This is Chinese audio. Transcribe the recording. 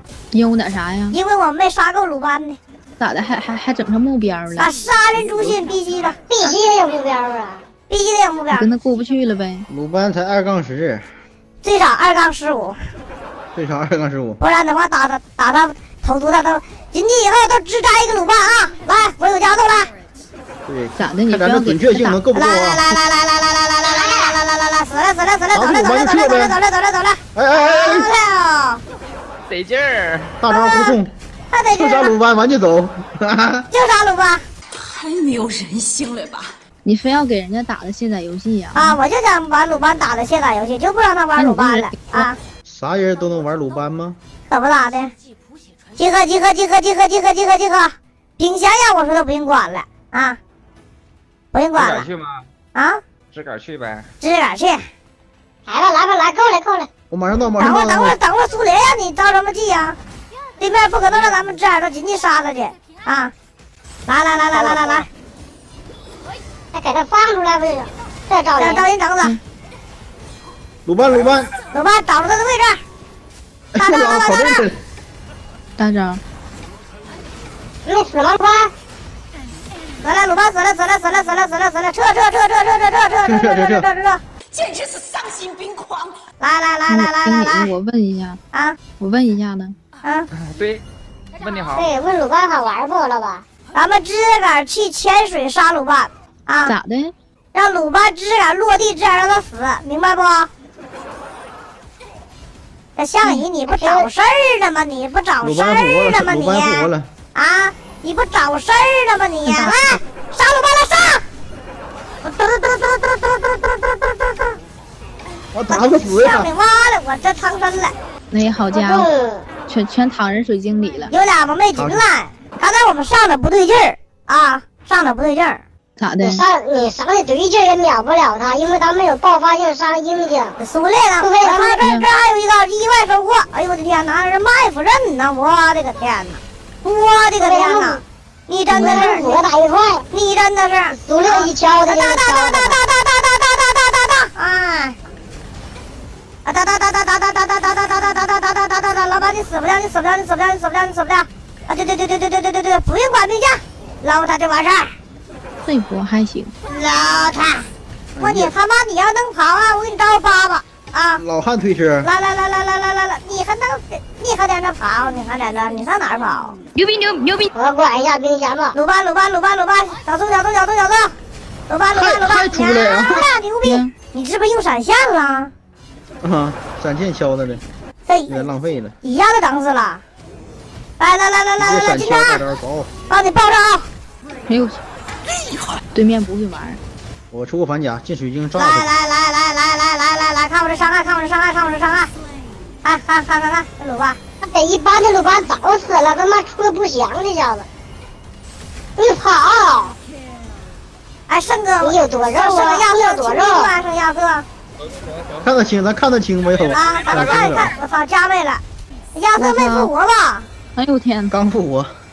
赢我点啥呀？因为我们没杀够鲁班呢。咋的？还还还整成目标了啊，？杀人诛心必须的，必须得有目标啊！必须得有目标你，跟他过不去了呗？鲁班才二杠十，最少二杠十五，最少二杠十五。不然的话打他打他投毒他都进去以后都只扎一个鲁班啊！来，我有加速了。对，咋的？你看咱这不要给准确性能够不够来来啊？来来来来来来来来来来来来来，死了死了死了，走了走了走了走了走了走了走了，哎哎哎走哎！了，得劲儿。大招不中，就杀鲁班完就走。就杀鲁班太没有人性了吧！你非要给人家打的卸载游戏呀？啊！我就想玩鲁班打的卸载游戏，就不让他玩鲁班了啊！啥人都能玩鲁班吗？可不咋的，集合集合集合集合集合集合集合，冰箱呀，我说都不用管了啊，不用管了个儿去吗？啊，自个儿去呗。自个儿去。来吧来吧来，够了够了！我马上到，马等会儿，上到。等会儿，等会儿，苏联让，你着什么急呀？对面不可能让咱们这样都进去杀他去啊！来来来来来来来，还给他放出来不行？这招人让导演整死，鲁班，鲁班，鲁班找着他的位置，哎呦，老跑这儿去了。大招，你死了，鲁班！死了，鲁班死了，死了，死了，死了，死了，死了，撤撤撤撤撤撤撤撤撤撤撤撤撤！简直是丧心病狂！来来来来来来我问一下，啊我问一下呢，嗯，对，问你好，对，问鲁班好玩不，老板？咱们自个儿去潜水杀鲁班啊？咋的？让鲁班自个儿落地，自个儿让他死，明白不？这项羽你不找事儿了吗？你不找事儿了吗？你啊，你不找事儿了吗？你 来杀鲁班了，上！我打死你！项羽挖了我这藏身了。那好家伙！全全躺人水晶里了，有俩我没进来。刚才我们上的不对劲儿啊，上的不对劲儿。咋的你？上你上的对劲儿也秒不了他，因为他没有爆发性伤阴性。苏烈呢，对他妈这这还有一个意外收获，哎呦我的天哪，还是麦夫人呢，我的个天哪，我的个天哪，你真的是，五个打一块，你真的是，苏烈一敲哒的，哒哒哒哒哒哒哒哒哒哒哒哒，哎，死不了，你死不了，你死不了，你死不了，你死不了，啊对对对对对对对对对，不用管兵将，捞他就完事儿。这波还行，捞他！我你他妈你要能跑啊，我给你招八八啊！老汉推车，来来来来来来来来，你还能你还在那跑？你还在那？你上哪儿跑？牛逼牛牛逼！我管一下兵权吧。鲁班鲁班鲁班鲁班，小偷小偷小偷小偷！鲁班鲁班鲁班，太出来啊呀牛逼嗯！你是不是用闪现了？啊，闪现敲他的，这有点浪费了。一下子等死了！来来来来来来来，一个闪金刚，敲大招走，帮你抱着啊！哎呦我去，厉害！对面不会玩，我出个反甲进水晶炸来他。来来来来来来来来，看我这伤害，看我这伤害，看我这伤害！看看看看看，这鲁班。他得一般的鲁班早死了，他妈出的不祥，这小子。你跑！哎，胜哥，你有多肉啊亚瑟你有多肉啊？胜亚瑟啊，看得清，咱看得清没有？咱们看一看，我操，加倍了，亚瑟没复活吧？哎呦天，刚复活。